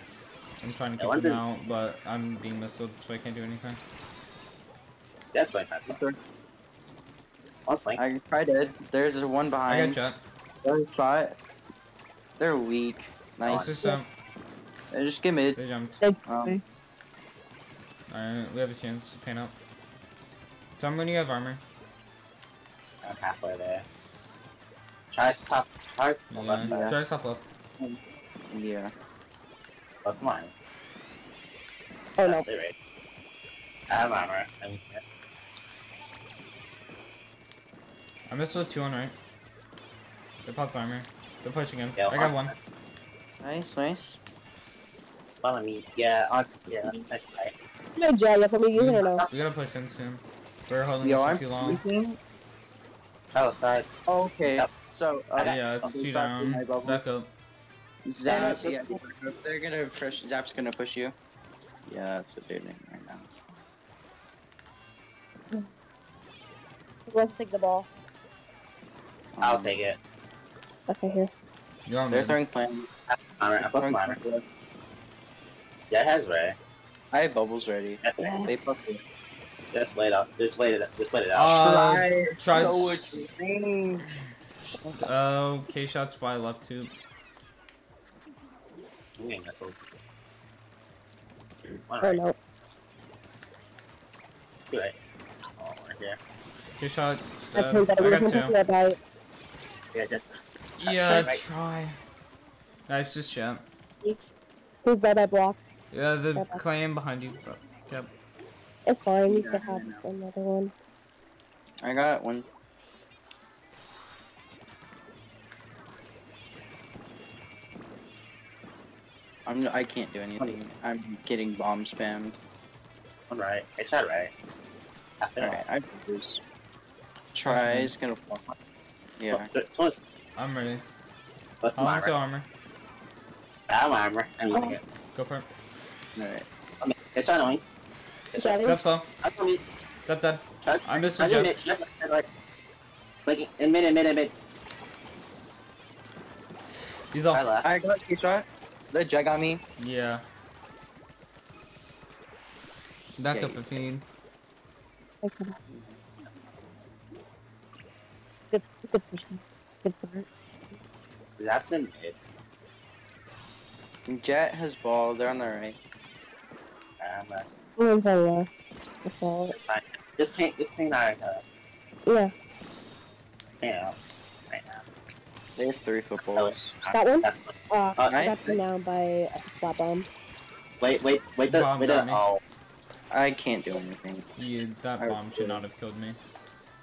I'm trying to I keep wonder- them out, but I'm being missiled, so I can't do anything. that's what I thought. One flank. I tried it. There's a one I behind. got shot. There's a shot. They're weak. Nice. Nice. System. They just get mid. They jumped. Um, Alright, we have a chance to paint up. Tell me when you have armor. I'm halfway there. Try top. Try some Yeah. left side. Try top left. yeah. That's mine. Oh no. They raid. I have armor. I'm I missed with two on right. They popped armor. They're pushing in. Yeah, I got one. Nice, nice. Follow me. Yeah, on. Yeah, nice try. No, Jay, you put me using it now. We gotta push in soon. We're holding Yo, this I'm for too long. sleeping. Oh, sorry. Okay, Yep. So uh, Yeah, it's I'll two be back down. Back up. Zap, Yeah, yeah, they're gonna push. Zap's gonna push you. Yeah, that's what they're doing right now. Let's take the ball. I'll Um, take it. Okay, here. You're They're throwing plan. Armor. I plus throwing some armor. plan. Yeah, it has ray. I have bubbles ready. Yeah. They fucked it. Just laid out. Just laid it. Just laid it out. Uh, try. know what you mean. Uh, K shots by left tube. I'm getting missile. One Oh right. no. Two right. Oh, right here. K shot. I Stab. think that I we got can two. take. Yeah, just. try- Yeah, try right. try. Nice, just jump. Who's by that block? Yeah, the Okay. claim behind you. But, yep. It's fine. You Yeah, still have another one. I got one. I'm. I can't do anything. I'm getting bomb spammed. One right. I shot right. Alright, I lose. Try is gonna fall. Yeah. Oh, Someone's. I'm ready. Plus some Hold armor. armor. I have armor. I'm using Oh. it. Go for it. Alright. I it's not annoying. It's not. Step slow. Me. Step dead. I missed I the did jump. like. Like in mid, in mid, in mid. He's off. left. I got a shot. The jug on me. Yeah. Back Okay. up if you need. Okay. Good, good person. Good start. That's in mid. Jet has ball. They're on the right. Um, uh, One's on left. That's all. Just paint. Just paint our. Uh, Yeah, paint out. Right now. They have three footballs. That one? That's, uh, Uh, I got them down by a flat bomb. wait, wait, wait. The, Bomb wait. The, got oh, I can't do anything. Yeah, that I- bomb should not have killed me.